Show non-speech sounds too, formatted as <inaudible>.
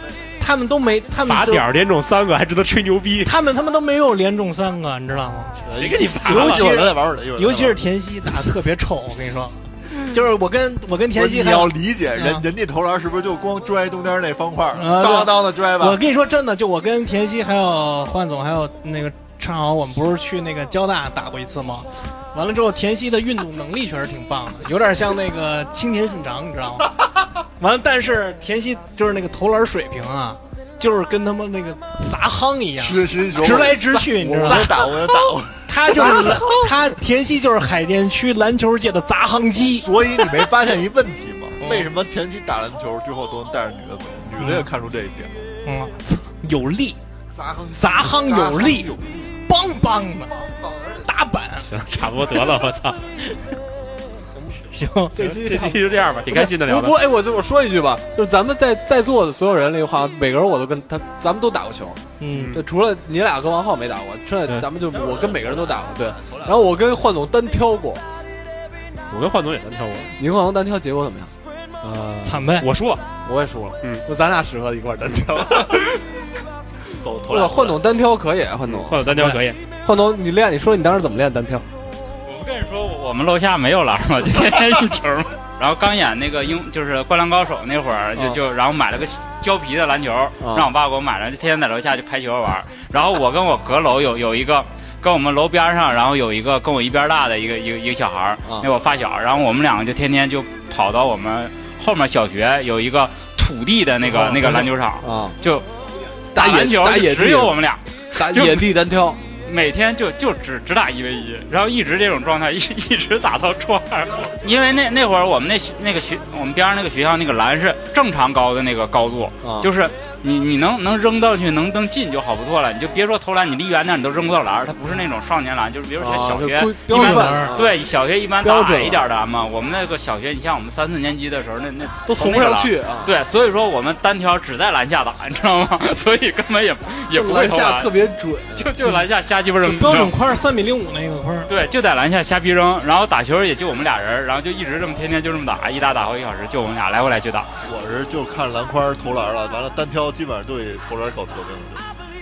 他们都没，他们罚就点儿连中三个，还值得吹牛 <laughs> 逼？他们他们都没有连中三个，你知道吗？谁给你罚尤了？其一会儿人在玩会儿人，尤其是田曦打得特别臭，我跟你说，就是我跟我跟田曦你还要理解啊人人家投篮是不是就光拽中间那方块，啊对当当的拽我吧？跟你说真的，就我跟田曦还有焕总还有那个畅豪，我们不是去那个交大打过一次吗？完了之后，田曦的运动能力确实挺棒的，有点像那个青田信长，你知道吗？ <laughs> 完了，但是田曦就是那个投篮水平啊，就是跟他们那个砸夯一样，是是是，直来直去，你我知道我吗？能打，我能打， <laughs> 我他就是篮 <laughs> 他田曦就是海淀区篮球界的砸夯机，所以你没发现一问题吗嗯？为什么田忌打篮球最后都能带着女的走？女的也看出这一点了。嗯，有力，砸亨砸夯有力，梆梆的打板，行，差不多得了，我操！行。这期就这样吧，挺开心的聊不的不，。哎，我就我说一句吧，就是咱们在在座的所有人里，好像每个人我都跟他，咱们都打过球，嗯，对，除了你俩跟王浩没打过，剩对下咱们就我跟每个人都打过，对。然后我跟焕总单挑过，我跟焕总也单挑过，你跟焕总单挑结果怎么样？呃，惨呗。我输了。我也输了，嗯，就咱俩适合一块儿单挑。走投我篮。焕总单挑可以，焕总，换总单挑可以。焕总，你练，你说你当时怎么练单挑？我不跟你说，我们楼下没有篮儿吗？就天天运球 <laughs> 嘛。然后刚演那个英就是《灌篮高手》那会儿，就嗯就然后买了个胶皮的篮球，嗯让我爸给我买了，就天天在楼下就拍球玩儿。然后我跟我阁楼有有一个。跟我们楼边上，然后有一个跟我一边大的一个一个一个小孩儿嗯，那我发小，然后我们两个就天天就跑到我们后面小学有一个土地的那个哦那个篮球场，啊，就打打野篮球打野只地有我们俩，打就野地单挑，每天就就只只打一 v 一，然后一直这种状态，一 <laughs> 一直打到初二。因为那那会儿我们那学那个学我们边上那个学校那个篮是正常高的那个高度，啊就是你你能能扔到去能能进就好不错了，你就别说投篮，你离远点你都扔不到篮儿，它不是那种少年篮，就是比如说啊小就学。规标一准般人啊，对，小学一般标打准矮一点的嘛。我们那个小学，你像我们三四年级的时候，那那都红从不那个上篮去啊。对，所以说我们单挑只在篮下打，你知道吗？所以根本也也不会篮投下篮特，别准，就就篮下瞎鸡巴就扔。你知道标吗准框三米零五那个框，对，就在篮下瞎逼扔，然后打球也就我们俩人儿，然后就一直这么天天就这么打，一打打好几小时，就我们俩来回来去打。我是就看篮筐投篮了，完了单挑基本上都得投篮搞特定。